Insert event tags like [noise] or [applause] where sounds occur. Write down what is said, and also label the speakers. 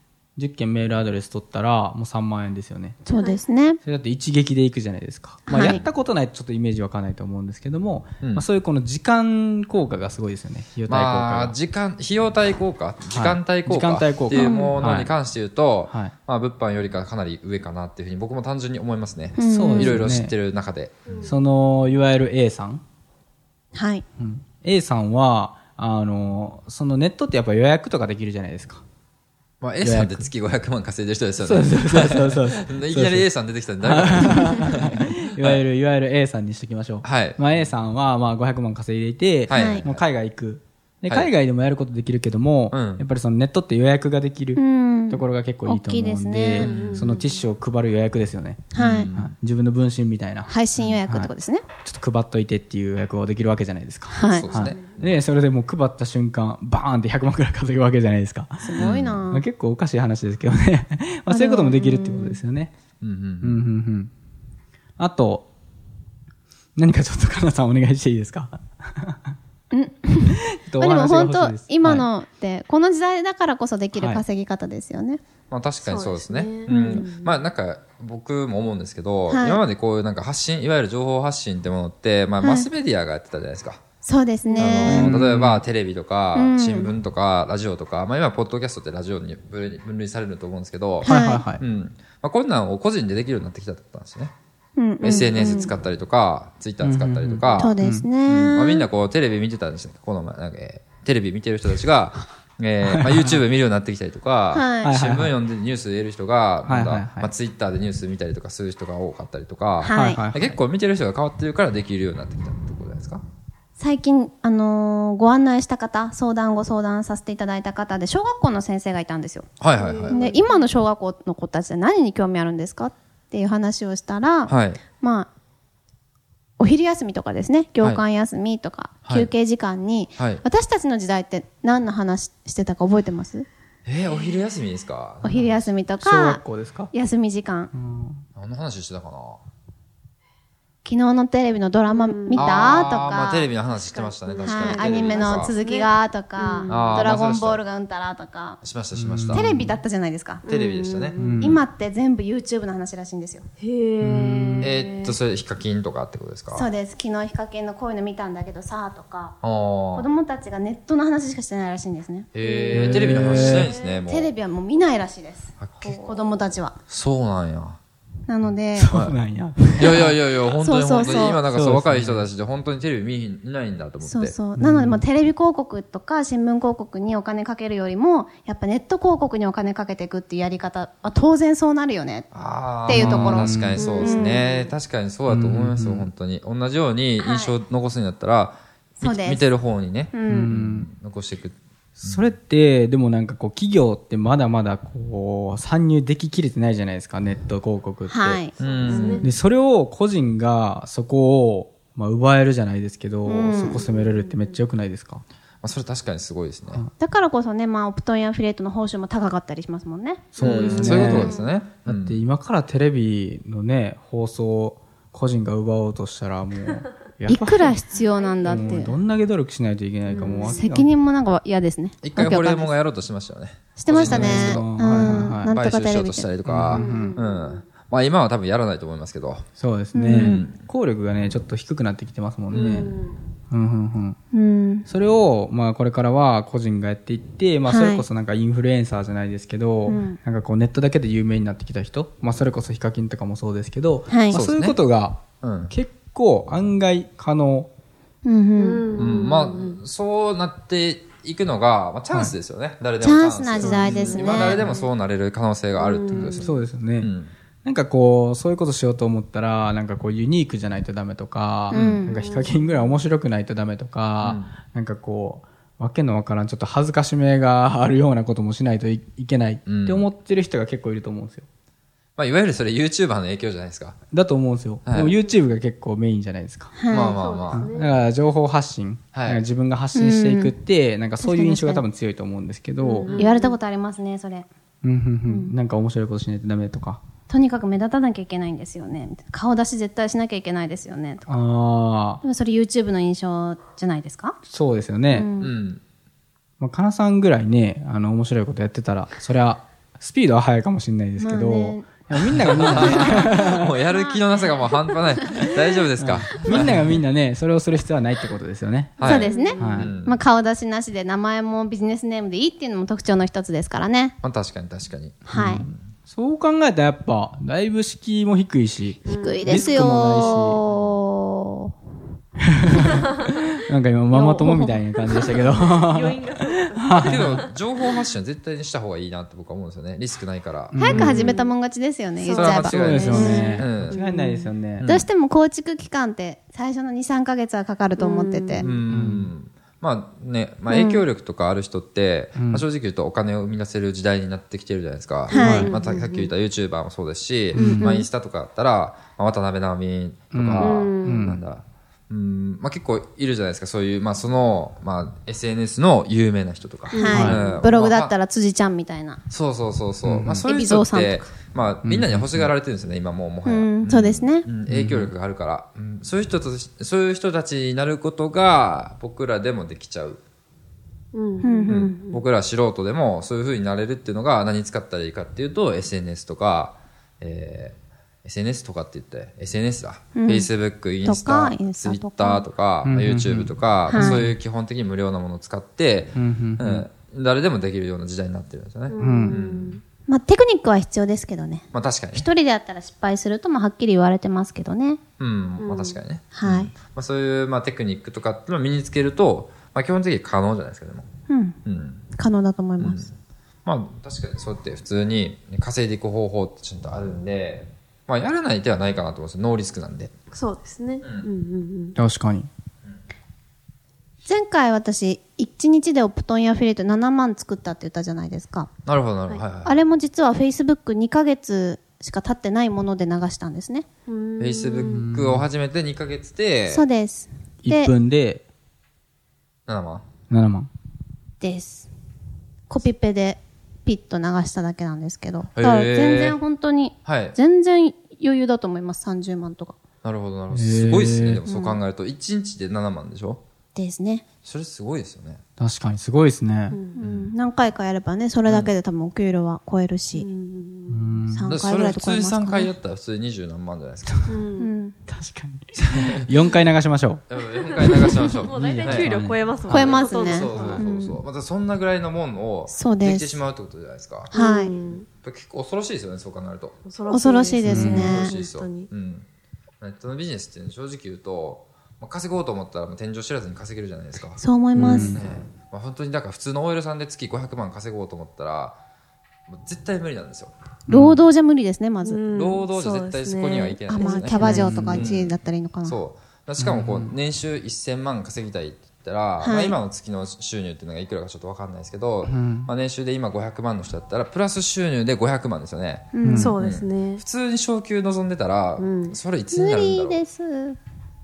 Speaker 1: 10件メールアドレス取ったらもう3万円ですよね。
Speaker 2: そうですね。
Speaker 1: それだって一撃でいくじゃないですか。まあ、
Speaker 2: はい
Speaker 1: やったことないとちょっとイメージわかんないと思うんですけども、
Speaker 3: うん
Speaker 1: まあ、そういうこの時間効果がすごいですよね。費用対効果が。
Speaker 3: まあ、時間、費用対効果、時間対効
Speaker 1: 時間
Speaker 3: 果
Speaker 1: 対効果
Speaker 3: っていうものに関して言うと、
Speaker 1: はいはい
Speaker 3: まあ、物販よりかかなり上かなっていうふうに僕も単純に思いますね。
Speaker 1: そうですね
Speaker 3: いろいろ知ってる中で。
Speaker 1: その、いわゆる A さん。
Speaker 2: はい。
Speaker 1: A さんはあのそのネットってやっぱ予約とかできるじゃないですか
Speaker 3: まあ、A さんって月500万稼いでる人ですよ
Speaker 1: そう
Speaker 3: ね。
Speaker 1: そうそうそうそうそう
Speaker 3: [laughs] でいきなり A さん出てきたら誰が
Speaker 1: いわゆるいわゆる A さんにしときましょう、
Speaker 3: はい
Speaker 1: まあ、A さんはまあ500万稼いでいて、
Speaker 3: はい
Speaker 2: はい
Speaker 1: もう海外行くで
Speaker 3: はい
Speaker 1: 海外でもやることできるけども、
Speaker 3: うん
Speaker 1: やっぱりそのネットって予約ができる
Speaker 2: うん
Speaker 1: ところが結構いいと思うんで,、
Speaker 2: 大きいですね
Speaker 1: そのティッシュを配る予約ですよね、
Speaker 2: はい。
Speaker 1: はい自分の分身みたいな、
Speaker 2: 配信予約ってことですね。
Speaker 1: ちょっと配っといてっていう予約をできるわけじゃないですか、
Speaker 2: はい
Speaker 3: そう。ですね。
Speaker 1: い、でそれでもう配った瞬間バーンって100万くらい稼ぐわけじゃないですか
Speaker 2: すごい
Speaker 1: ま
Speaker 2: な
Speaker 1: あ、結構おかしい話ですけどね [laughs] まあそういうこともできるってことですよね、
Speaker 3: うんう。
Speaker 1: うんんうんうん。あと、何かちょっとカナさんお願いしていいですか
Speaker 2: [laughs]
Speaker 1: [laughs] うん。
Speaker 2: まあでも本当、今
Speaker 1: はい
Speaker 2: のって、この時代だからこそできる稼ぎ方ですよね。
Speaker 3: まあ確かにそうですね。うん。まあなんか僕も思うんですけど、
Speaker 2: はい
Speaker 3: 今までこういうなんか発信、いわゆる情報発信ってものって、まあマスメディアがやってたじゃないですか。
Speaker 2: そうです
Speaker 3: あ
Speaker 2: ね。
Speaker 3: の例えばテレビとか
Speaker 2: うん
Speaker 3: 新聞とかラジオとか、まあ、今ポッドキャストってラジオに分類分類されると思うんですけど、
Speaker 1: はいはいはい。
Speaker 3: うんまあ、こんなんを個人でできるようになってきたってことなんです
Speaker 2: う
Speaker 3: ね、
Speaker 2: んうん
Speaker 3: SNS 使ったりとかツイッター使ったりとか、
Speaker 2: そうですね。
Speaker 3: まあ、みんなこうテレビ見てたんですねこの前なんか、えーテレビ見てる人た
Speaker 2: [laughs]
Speaker 3: ちが、えーまあ、YouTube 見るようになってきたりとか、
Speaker 2: はい
Speaker 3: 新聞読んでニュース得る人が
Speaker 1: はい
Speaker 3: ま
Speaker 1: はい
Speaker 3: だ、
Speaker 1: はい
Speaker 3: まあ、ツイッターでニュース見たりとかする人が多かったりとか、
Speaker 2: はい
Speaker 3: 結構見てる人が変わってるからできるようになってきたってことじゃないですか。
Speaker 2: 最近、あのーご案内した方、相談ご相談させていただいた方で、小学校の先生がいたんですよ。
Speaker 3: はいはいはい。
Speaker 2: で、今の小学校の子たちって何に興味あるんですかっていう話をしたら、
Speaker 3: はい
Speaker 2: まあ、お昼休みとかですね、業間休みとか、
Speaker 3: はい
Speaker 2: 休憩時間に、
Speaker 3: はい
Speaker 2: 私たちの時代って何の話してたか覚えてます
Speaker 3: えーお昼休みですか
Speaker 2: お昼休みと
Speaker 1: 小学
Speaker 2: か、
Speaker 1: 校ですか
Speaker 2: 休み時間。
Speaker 3: 何の話してたかな
Speaker 2: 昨日のテレビのドラマ見たとか、
Speaker 3: あーまあ、テレビの話してましたね確かに、
Speaker 2: はい、
Speaker 3: テ
Speaker 2: ア
Speaker 3: レビ
Speaker 2: ニメの続きがとか、
Speaker 3: あー
Speaker 2: ドラゴンボールがうんたらとか、
Speaker 3: しましたしました
Speaker 2: テレビだったじゃないですか。
Speaker 3: テレビでしたね、
Speaker 2: 今って全部 YouTube の話らしいんですよ。
Speaker 3: えーっとそれヒカキンとかってことですか
Speaker 2: そうです。昨日ヒカキンのこういうの見たんだけどさあとか、
Speaker 3: あ
Speaker 2: 子
Speaker 3: ー
Speaker 2: 供たちがネットの話しかしてないらしいんですね。
Speaker 3: えー、テレビの話しないんですねもう
Speaker 2: テレビはもう見ないらしいです
Speaker 3: あ。結
Speaker 2: 子供たちは。
Speaker 3: そうなんや
Speaker 2: なので、
Speaker 1: そうなんや。
Speaker 3: いやいやいやいや
Speaker 2: [laughs]
Speaker 3: 本当に
Speaker 2: そうそう
Speaker 3: 本
Speaker 2: そ
Speaker 3: 当
Speaker 2: う
Speaker 3: に今なんかそう
Speaker 1: そうですね
Speaker 3: 若い人たちで本当にテレビ見ひん見ないんだと思って
Speaker 2: そうそう。なので、まあ、テレビ広告とか新聞広告にお金かけるよりも、やっぱネット広告にお金かけていくっていうやり方は当然そうなるよね。
Speaker 3: あー
Speaker 2: っていうところ
Speaker 3: まあ確かにそうですね、確かにそうだと思いますよ、本当に同じように印象を残すんだったら、み
Speaker 2: そうです
Speaker 3: 見てる方にね、
Speaker 2: うん。
Speaker 3: 残していく
Speaker 1: それって、でもなんかこう、企業ってまだまだこう、参入でききれてないじゃないですか、ネット広告って。
Speaker 2: はい。
Speaker 3: うん
Speaker 1: で、それを個人がそこを、まあ、奪えるじゃないですけど、そこ攻めれるってめっちゃ良くないですか
Speaker 3: まあ、それ確かにすごいですね、
Speaker 2: だからこそね、まあ、オプトインアフィリエイトの報酬も高かったりしますもんね。
Speaker 1: そうですね。
Speaker 3: そういうことですね。
Speaker 1: だって今からテレビのね、放送を個人が奪おうとしたら
Speaker 2: [laughs]
Speaker 1: もう、やば
Speaker 2: いくら必要なんだっ
Speaker 1: もう
Speaker 2: て。
Speaker 1: どんだけ努力しないといけないかもうわけが
Speaker 2: 責任もなんか嫌ですね。
Speaker 3: 一回ホリエモン
Speaker 2: わ
Speaker 3: がやろうとしてましたよね。
Speaker 2: けわかんないしてましたね。
Speaker 3: 個
Speaker 2: う
Speaker 3: 人
Speaker 2: ん。
Speaker 1: のニュースとかはいはいはい
Speaker 2: なんと
Speaker 3: 買
Speaker 2: か
Speaker 3: 収
Speaker 2: テ
Speaker 3: しよ
Speaker 2: レ
Speaker 3: う
Speaker 2: ビ
Speaker 3: とした
Speaker 2: で。
Speaker 3: りとか。うん。まあ今は多分やらないと思いますけど。
Speaker 1: そうですね、効力がね、ちょっと低くなってきてますもんね。うん、うん、うん。
Speaker 2: うん。
Speaker 1: それを、まあこれからは個人がやっていって、まあ
Speaker 2: はい
Speaker 1: それこそなんかインフルエンサーじゃないですけど、なんかこうネットだけで有名になってきた人、まあそれこそヒカキンとかもそうですけど、
Speaker 2: はい
Speaker 1: まあ
Speaker 3: そ
Speaker 1: そうう
Speaker 3: ですね
Speaker 1: いうことが
Speaker 3: うん。
Speaker 1: 結構案外可能。
Speaker 2: うんうん。
Speaker 3: うんまあ、そうなっていくのが、まあチャンスですよね。誰で
Speaker 2: チ
Speaker 3: も
Speaker 2: ャンスな時代ですね。
Speaker 3: 今誰でもそうなれる可能性があるってことですよね。
Speaker 1: そうですよね。
Speaker 3: ん
Speaker 1: なんかこう、そういうことしようと思ったら、なんかこう、ユニークじゃないとダメとか、なんかヒカキンぐらい面白くないとダメとか、なんかこう、わけのわからん、ちょっと恥ずかしめがあるようなこともしないといいけないって思ってる人が結構いると思うんですよ。
Speaker 3: まあいわゆるそれ YouTuber の影響じゃないですか。
Speaker 1: だと思うんですよ。
Speaker 3: はい
Speaker 1: でも YouTube が結構メインじゃないですか。
Speaker 3: まあまあま
Speaker 1: だから情報発信、
Speaker 3: はい
Speaker 1: なんか自分が発信していくって、なんかそういう印象が多分強いと思うんですけど、うん
Speaker 2: 言われたことありますね、それ。
Speaker 1: うんうんなんか面白いことしないとダメとか。
Speaker 2: とにかく目立たなきゃいけないんですよね。みたいな顔出し絶対しなきゃいけないですよね。とか
Speaker 1: ああ、
Speaker 2: でもそれ YouTube の印象じゃないですか
Speaker 1: そうですよね。
Speaker 3: あ。うん。
Speaker 1: まあ、かなさんぐらいね、あの、面白いことやってたら、そりゃ、スピードは速いかもしれないですけど、
Speaker 2: まあね
Speaker 1: いやみんながみんな
Speaker 3: [laughs]
Speaker 1: ね、
Speaker 3: もうやる気のなさがもう半端ない。大丈夫ですか
Speaker 1: みんながみんなね、それをする必要はないってことですよね。
Speaker 3: はい
Speaker 2: そうですね。
Speaker 1: はい
Speaker 3: うん
Speaker 2: まあ、顔出しなしで名前もビジネスネームでいいっていうのも特徴の一つですからね。
Speaker 3: まあ確かに確かに。
Speaker 2: はい。
Speaker 1: そう考えたらやっぱ、だいぶ敷居も低いし、
Speaker 2: 低いですよ
Speaker 1: リスクなんか今、ママ友みたいな感じでしたけど、
Speaker 3: けど、情報発信は絶対にした方がいいなって僕は思うんですよね。リスクないから。
Speaker 2: 早く始めたもん勝ちですよね、言っちゃえば。
Speaker 3: そ
Speaker 1: そうう
Speaker 3: で
Speaker 1: ですす
Speaker 3: よ
Speaker 1: よ
Speaker 3: ね
Speaker 1: ね。
Speaker 3: うん
Speaker 1: 間違いないですよね。
Speaker 2: どうしても構築期間って最初の2、3ヶ月はかかると思ってて。
Speaker 3: うんまあね、まあ、影響力とかある人って、まあ、正直言うとお金を生み出せる時代になってきてるじゃないですか。
Speaker 2: はい
Speaker 3: まあ、ささっき言った YouTuber もそうですし、まあ、インスタとかだったら、まあ、渡辺直美とか、なんだ、うんまあ、結構いるじゃないですか。そういう、まあ、その、まあ、SNS の有名な人とか。
Speaker 2: は
Speaker 3: うん
Speaker 2: い。ブログだった
Speaker 3: まあ
Speaker 2: ら辻ちゃんみたいな。
Speaker 3: そうそうそうそう。まあ、そういう
Speaker 2: 海
Speaker 3: 人
Speaker 2: 老蔵
Speaker 3: っ
Speaker 2: さんと
Speaker 3: て
Speaker 2: か、
Speaker 3: まあ、みんなに欲しがられてるんですよね、今もう、も
Speaker 2: う
Speaker 3: はや。
Speaker 2: ん、そうですね
Speaker 3: う。ん影響力があるから、うんそういう人としそういう人たちになることが僕らでもできちゃう、うん僕ら素人でもそういう風になれるっていうのが何に使ったらいいかっていうと SNS とか、えー SNS とかって言って、SNS だ。Facebook、インス
Speaker 2: と
Speaker 3: タ、
Speaker 2: かインスタと
Speaker 3: Twitter
Speaker 2: か
Speaker 3: とか、YouTube とか、
Speaker 2: はい
Speaker 3: そういう基本的に無料なものを使って、うん誰でもできるような時代になってるんですよね。
Speaker 2: まあ、テクニックは必要ですけどね。
Speaker 3: まあ確かにね。
Speaker 2: 一人でやったら失敗するともはっきり言われてますけどね。
Speaker 3: うん、まあ確かにね。
Speaker 2: はい
Speaker 3: うんまあそういう、まあテクニックとかっていうのを身につけると、まあ基本的に可能じゃないですか、でも。
Speaker 2: うん。
Speaker 3: うん。
Speaker 2: 可能だと思います。
Speaker 3: まあ確かにそうやって普通に稼いでいく方法ってちゃんとあるんで、まあやらない手はないかなと思うんですよ。ノーリスクなんで。
Speaker 4: そうですね。うんうん
Speaker 1: 確かに。
Speaker 2: 前回私、1日でオプトンやアフィリエイト7万作ったって言ったじゃないですか。
Speaker 3: なるほど、なるほど。はいはい。
Speaker 2: あれも実は Facebook2 ヶ月しか経ってないもので流したんですね。
Speaker 4: うん。うん
Speaker 3: Facebook を始めて2ヶ月で
Speaker 2: そうです。
Speaker 1: 1
Speaker 2: で、
Speaker 1: 分で
Speaker 3: 7万。
Speaker 1: 7万。
Speaker 2: です。コピペでピッと流しただけなんですけど。
Speaker 3: へー
Speaker 2: だから全然本当に、
Speaker 3: はい。
Speaker 2: 全然余裕だと思います。30万とか。
Speaker 3: なるほど、なるほど。
Speaker 1: へー
Speaker 3: すごいですね。でもそう考えると、1日で7万でしょ
Speaker 2: ですね。
Speaker 3: それすごいですよね。
Speaker 1: 確かにすごいですね。
Speaker 2: うん。何回かやればね、それだけで多分お給料は超えるし。
Speaker 3: だ
Speaker 2: 3
Speaker 3: からそ
Speaker 2: 回ぐ
Speaker 3: れ
Speaker 2: らい
Speaker 3: 普
Speaker 2: と超
Speaker 3: 通
Speaker 2: え
Speaker 3: に
Speaker 2: ますか、ね。
Speaker 3: 3回やったら普通に20何万じゃないですか。
Speaker 2: うん。
Speaker 1: 確かに。4回 [laughs] 流しましょ
Speaker 3: でも4回流しま
Speaker 2: [laughs]
Speaker 3: しょう。
Speaker 4: もう大体給料超えますもん
Speaker 2: 超えますね
Speaker 3: そうそうそうそう。またそんなぐらいのものを
Speaker 2: そう
Speaker 3: で
Speaker 2: です
Speaker 3: きてしまうってことじゃないですか。やっ
Speaker 2: はい。
Speaker 3: ぱ結構恐ろしいですよね、そう考えると。
Speaker 2: 恐ろしいですね
Speaker 3: 恐ろしいですよ。う
Speaker 4: 本当に
Speaker 3: ん。ネットのビジネスって正直言うと、まあ、稼ごうと思ったらもう天井知らずに稼げるじゃないですか。
Speaker 2: そう思います。
Speaker 3: ねまあ、本当にだから普通の OL さんで月500万稼ごうと思ったら、もう絶対無理なんですよ。
Speaker 2: 労働じゃ無理ですね、まず。
Speaker 4: うん
Speaker 3: 労働者絶対そこにはいけな
Speaker 2: あ、
Speaker 3: いです
Speaker 2: ま
Speaker 3: よ
Speaker 2: あ、
Speaker 3: ね
Speaker 2: キ。ャバ嬢とか1位だったらいいのかな。
Speaker 3: そう。しかもこう、年収1000万稼ぎたいって言ったら、
Speaker 2: い
Speaker 3: まあ今の月の収入っていうのがいくらかちょっとわかんないですけど、まあ年収で今500万の人だったら、プラス収入で500万ですよね。
Speaker 4: うんそうですね
Speaker 3: 普。通に昇給望んでたら、
Speaker 4: ん
Speaker 3: それいつに
Speaker 2: 無
Speaker 3: なるんだ
Speaker 2: 理
Speaker 3: ろう
Speaker 2: です。